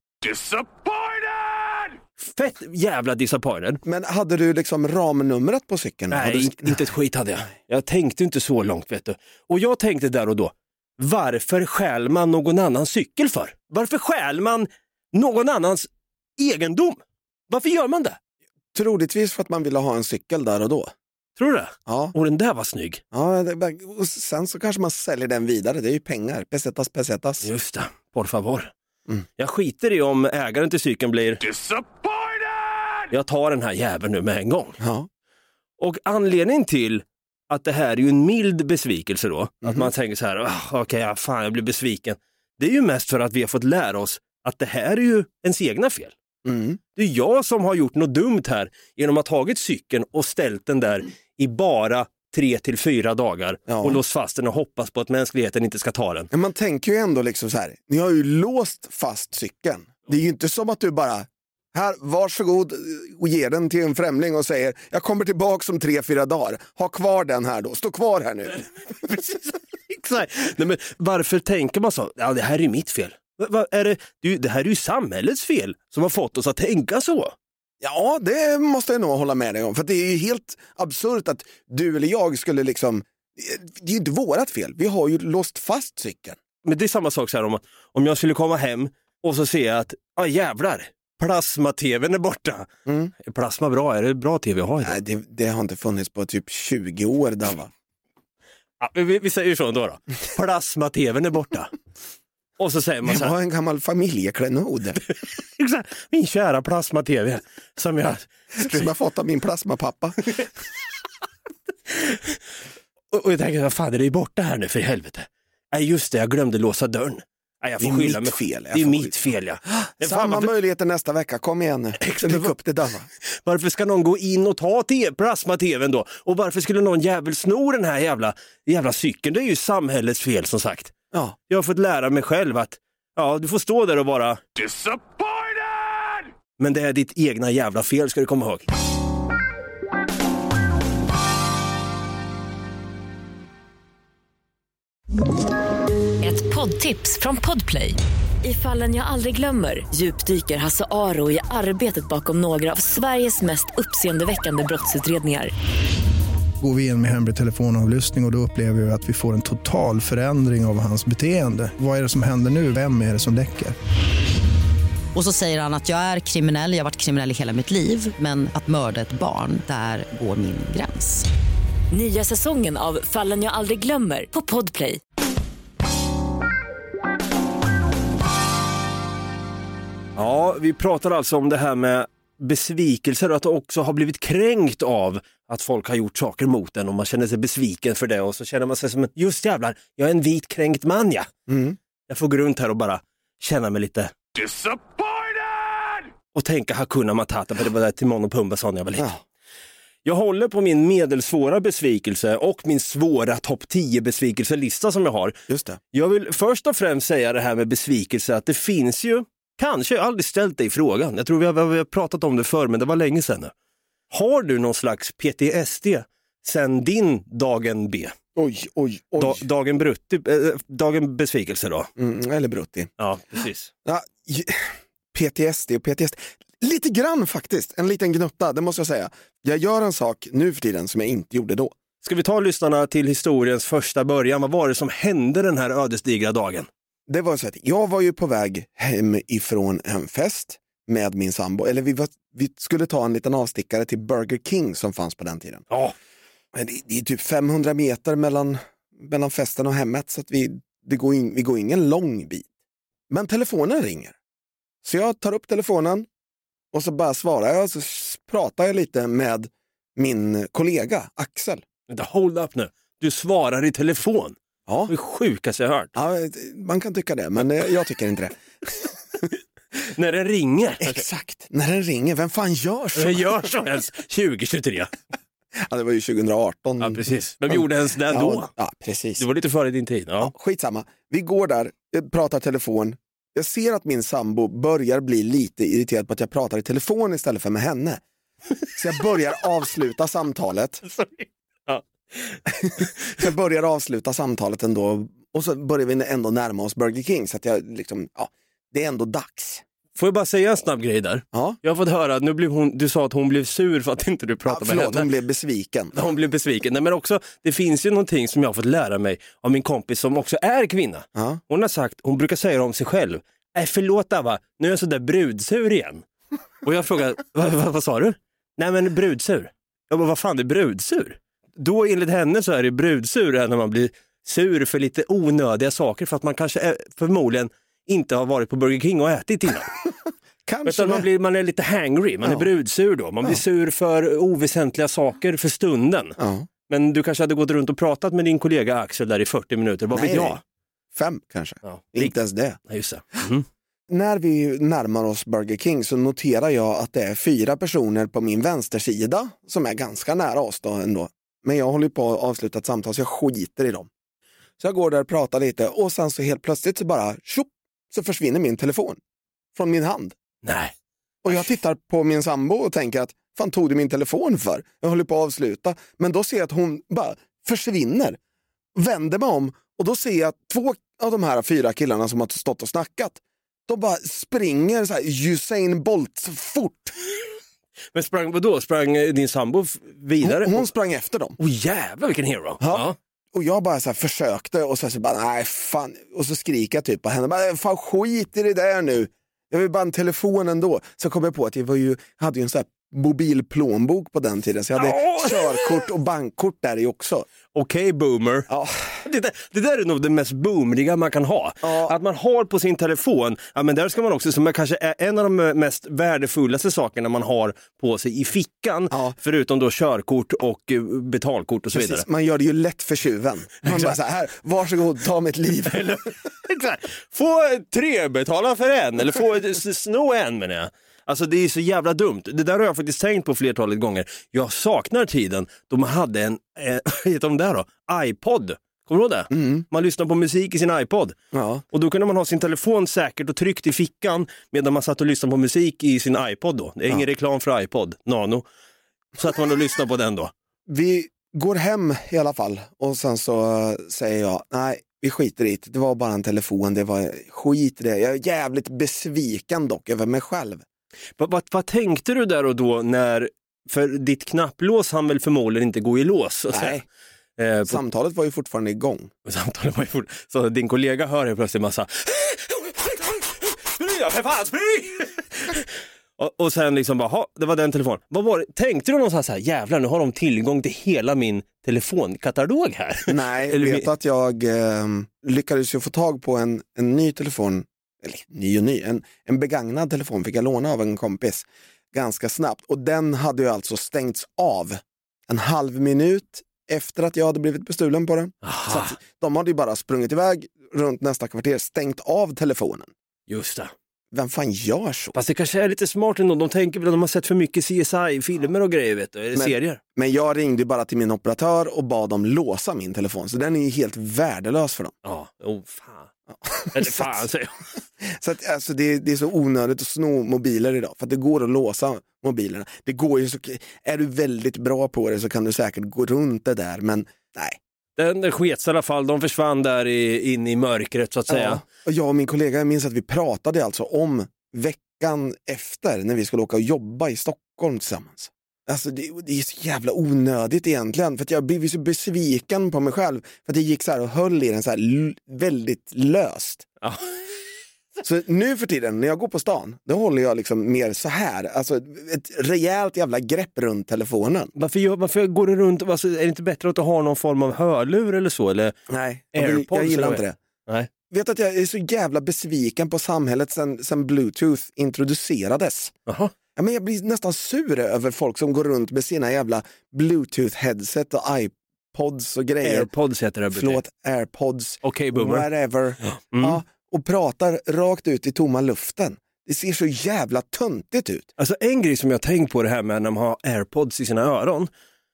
Disappointed! fett jävla disappointed. Men hade du liksom ramnumret på cykeln? Har Nej, du... inte- inte ett skit hade jag. Jag tänkte inte så långt vet du. Och jag tänkte där och då, varför stjäl man någon annans cykel för? Varför stjäl man någon annans egendom? Varför gör man det? Troligtvis för att man ville ha en cykel där och då. Tror du det? Ja. Och den där var snygg. ja det... och sen så kanske man säljer den vidare. Det är ju pengar. Pesetas, pesetas. Just det, Mm. por favor. Jag skiter i om ägaren till cykeln blir, Disappointed! jag tar den här jäveln nu med en gång. Ja. Och anledningen till att det här är ju en mild besvikelse då, Mhm. att man tänker så här, "Ah, okej, ja, fan jag blir besviken. Det är ju mest för att vi har fått lära oss att det här är ju ens egna fel. Mm. Det är jag som har gjort något dumt här genom att ha tagit cykeln och ställt den där i bara tre till fyra dagar Ja. och låst fast den och hoppas på att mänskligheten inte ska ta den. Men man tänker ju ändå liksom så här. Ni har ju låst fast cykeln. Det är ju inte som att du bara här, varsågod eh, och ge den till en främling och säger jag kommer tillbaka om tre, fyra dagar. Ha kvar den här då. Stå kvar här nu. Precis. Exakt. Nej, men varför tänker man så? Ja, det här är ju mitt fel. Va, va, är det, det, är ju- det här är ju samhällets fel som har fått oss att tänka så. Ja, det måste jag nog hålla med dig om. För det är ju helt absurt att du eller jag skulle liksom... Det är ju inte vårat fel. Vi har ju låst fast cykeln. Men det är samma sak så här om, om jag skulle komma hem och så ser jag att, ah, jävlar, plasma-tvn är borta. Är plasma bra? Är det bra tv jag har? idag? Nej, det, det har inte funnits på typ 20 år, Davva. Ja, vi, vi säger så då. då. Plasma-tvn är borta. Och så säger man Det så här, var en gammal familjeklenod "Exakt, min kära plasma-tv som jag... som jag fått av min plasmapappa. Och, och jag tänker, vad fan är det ju borta här nu för i helvete? Nej just det, jag glömde låsa dörren. Nej, jag får Det är skylla mitt mig. fel, jag Det är får mitt fel ja. Men fan, Samma varför, möjligheter nästa vecka. Kom igen nu. Ryck upp det, Davva. varför ska någon gå in och ta te- plasma-tvn då? Och varför skulle någon jävel sno den här jävla, jävla cykeln? Det är ju samhällets fel som sagt. Ja. Jag har fått lära mig själv att, ja du får stå där och bara, Disappointed! men det är ditt egna jävla fel ska du komma ihåg. Ett poddtips från Podplay. I fallen jag aldrig glömmer djupdyker Hasse Aro i arbetet bakom några av Sveriges mest uppseendeväckande brottsutredningar. Går vi in med hemlig telefonavlyssning och, och då upplever vi att vi får en total förändring av hans beteende. Vad är det som händer nu? Vem är det som läcker? Och så säger han att jag är kriminell, jag har varit kriminell i hela mitt liv men att mörda ett barn, där går min gräns. Nya säsongen av Fallen jag aldrig glömmer på Podplay. Ja, vi pratar alltså om det här med besvikelser och att också ha blivit kränkt av att folk har gjort saker mot en och man känner sig besviken för det och så känner man sig som en, just jävlar, jag är en vit kränkt man ja. Jag får gå runt här och bara känna mig lite Disappointed! och tänka Hakuna Matata, för det var det Timon och Pumba sa när jag var liten. Ja. Jag håller på min medelsvåra besvikelse och min svåra topp 10 besvikelselista som jag har. Just det. Jag vill först och främst säga det här med besvikelse, att det finns ju, kanske, jag har aldrig ställt dig frågan, jag tror vi har, vi har pratat om det förr, men det var länge sedan nu. Har du någon slags PTSD sen din dagen B? Oj, oj, oj. Da, dagen brutti, eh, dagen besvikelse då? Mm, eller Brutti. Ja, precis. Ja, j- PTSD och PTSD. Lite grann faktiskt, en liten gnutta, det måste jag säga. Jag gör en sak nu för tiden som jag inte gjorde då. Ska vi ta lyssnarna till historiens första början? Vad var det som hände den här ödesdigra dagen? Det var så att jag var ju på väg hem ifrån en fest med min sambo, eller vi, var, vi skulle ta en liten avstickare till Burger King som fanns på den tiden. Ja, Men Det, det är typ 500 meter mellan, mellan festen och hemmet så att vi, det går in, vi går ingen lång bit. Men telefonen ringer. Så jag tar upp telefonen och så bara svarar jag och så pratade jag lite med min kollega Axel. Vänta, hold up nu. Du svarar i telefon. Ja. Det är sjukaste jag hört. Ja, man kan tycka det, men eh, jag tycker inte det. När den ringer. Exakt, när den ringer, vem fan gör så? Vem gör så ens 2023? Ja, det var ju 2018. Ja, precis. Vem gjorde ens det då? Ja, ja, precis. Det var lite före din tid. Ja. Skitsamma, vi går där, jag pratar telefon. Jag ser att min sambo börjar bli lite irriterad på att jag pratar i telefon istället för med henne. Så jag börjar avsluta samtalet. Ja. Jag börjar avsluta samtalet ändå och så börjar vi ändå närma oss Burger King så att jag liksom, ja, det är ändå dags. Får jag bara säga en snabb grej där? Ja, Jag har fått höra att nu blev hon, du sa att hon blev sur för att inte du ja pratade med förlåt, henne. hon blev besviken. Hon blev besviken. Nej, men också, det finns ju någonting som jag har fått lära mig av min kompis som också är kvinna. Ja. Hon har sagt, hon brukar säga det om sig själv. Nej förlåt Ava, nu är jag sådär brudsur igen. Och jag frågar, vad, vad, vad sa du? Nej men brudsur. Jag bara, vad fan är brudsur? Då enligt henne så är det brudsur är när man blir sur för lite onödiga saker för att man kanske är, förmodligen inte har varit på Burger King och ätit innan. Kanske Utan man, det. blir, man är lite hangry, man är Ja. brudsur då. Man blir sur för oväsentliga saker för stunden. ja. Men du kanske hade gått runt och pratat med din kollega Axel där i 40 minuter, vad Nej, vet jag? nej. Fem kanske, Ja, inte ens det. Nej, just det. Mhm. När vi närmar oss Burger King så noterar jag att det är fyra personer på min vänstersida som är ganska nära oss då ändå. Men jag håller ju på att avsluta ett samtal så jag skiter i dem. Så jag går där och pratar lite och sen så helt plötsligt så bara tjopp, så försvinner min telefon från min hand. Nej. Och jag tittar på min sambo och tänker att fan tog du min telefon för? Jag håller på att avsluta. Men då ser jag att hon bara försvinner. Vänder mig om och då ser jag att två av de här fyra killarna som har stått och snackat, de bara springer så här Usain Bolt fort. Men sprang vadå? Sprang eh, din sambo f- vidare? Hon, hon sprang efter dem. Åh jävlar vilken hero! Ja. Och jag bara så här försökte och så, så bara nej fan. Och så skriker jag typ på henne, bara, fan skit i det där nu. Jag vill bara ha en telefon ändå. Så kom jag på att jag var ju, hade ju en sån här mobilplånbok på den tiden så jag hade Åh! körkort och bankkort där i också. Okej boomer. Ja, Det, där, det där är nog det mest boomeriga man kan ha. Ja. Att man har på sin telefon, ja men där ska man också, som är kanske är en av de eh, mest värdefullaste sakerna man har på sig i fickan, Ja. förutom då körkort och eh, betalkort och så vidare. precis. Man gör det ju lätt för tjuven. Man bara så här, varsågod ta mitt liv. Eller, exakt. få tre, betala för en, eller få s- sno en menar jag. Alltså det är så jävla dumt. Det där har jag faktiskt tänkt på flertalet gånger. Jag saknar tiden då man hade en, eh, vad heter de där då? iPod. Kommer du ihåg det? Man lyssnade på musik i sin iPod. Mm, Ja. Och då kunde man ha sin telefon säkert och tryckt i fickan medan man satt och lyssnade på musik i sin iPod då. Det är ingen reklam för iPod, Nano. Så att man och lyssnade på den då. Vi går hem i alla fall och sen så eh, säger jag, nej vi skiter i det, det var bara en telefon, det var skit i det. Jag är jävligt besviken dock över mig själv. Vad, vad, vad tänkte du där och då när, för ditt knapplås han väl förmodligen inte gå i lås? så att Nej, säga. Eh, på, samtalet var ju fortfarande igång. samtalet var ju fort, så din kollega hör helt plötsligt massa Spring då för fan, spring! och, och sen liksom bara, "Ha, det var den telefonen. Vad var det? Tänkte du någonstans så här, jävlar nu har de tillgång till hela min telefonkatalog här. Nej, Eller vet min- att jag eh, lyckades ju få tag på en, en ny telefon, eller ny och ny, en, en begagnad telefon fick jag låna av en kompis ganska snabbt och den hade ju alltså stängts av en halv minut efter att jag hade blivit bestulen på den. Så Ah. att de hade ju bara sprungit iväg runt nästa kvarter, stängt av telefonen. Just det. Vem fan gör så? Fast det kanske är lite smart ändå. De tänker väl att de har sett för mycket CSI-filmer och grejer, vet du. Eller Men- serier. Men jag ringde ju bara till min operatör och bad dem låsa min telefon, så den är ju helt värdelös för dem. Ja, oh fan. Eller fan säger jag. Så att, alltså, det, det är så onödigt att sno mobiler idag, för att det går att låsa mobilerna. Det går ju så, är du väldigt bra på det så kan du säkert gå runt det där, men nej. Den den skets i alla fall, de försvann där i, in i mörkret så att säga. Och jag och min kollega, jag minns att vi pratade alltså om veckan efter när vi skulle åka och jobba i Stockholm tillsammans. Alltså det, det är så jävla onödigt egentligen, för att jag blev så besviken på mig själv. För att jag gick så här och höll i den så här l- väldigt löst. Ja. Så nu för tiden när jag går på stan, då håller jag liksom mer så här, alltså ett rejält jävla grepp runt telefonen. Varför, gör, varför går du runt, alltså, är det inte bättre att ha någon form av hörlur eller så? Eller? Nej, jag, vill, Airpods jag gillar eller inte det. Nej. Vet att jag är så jävla besviken på samhället sen, sen bluetooth introducerades. Jaha. Ja, men jag blir nästan sur över folk som går runt med sina jävla bluetooth-headset och iPods och grejer. Airpods heter det. Förlåt, airpods, Okej, boomer. whatever. Mm. Ja, och pratar rakt ut i tomma luften. Det ser så jävla töntigt ut. Alltså en grej som jag tänkt på det här med när man har airpods i sina öron,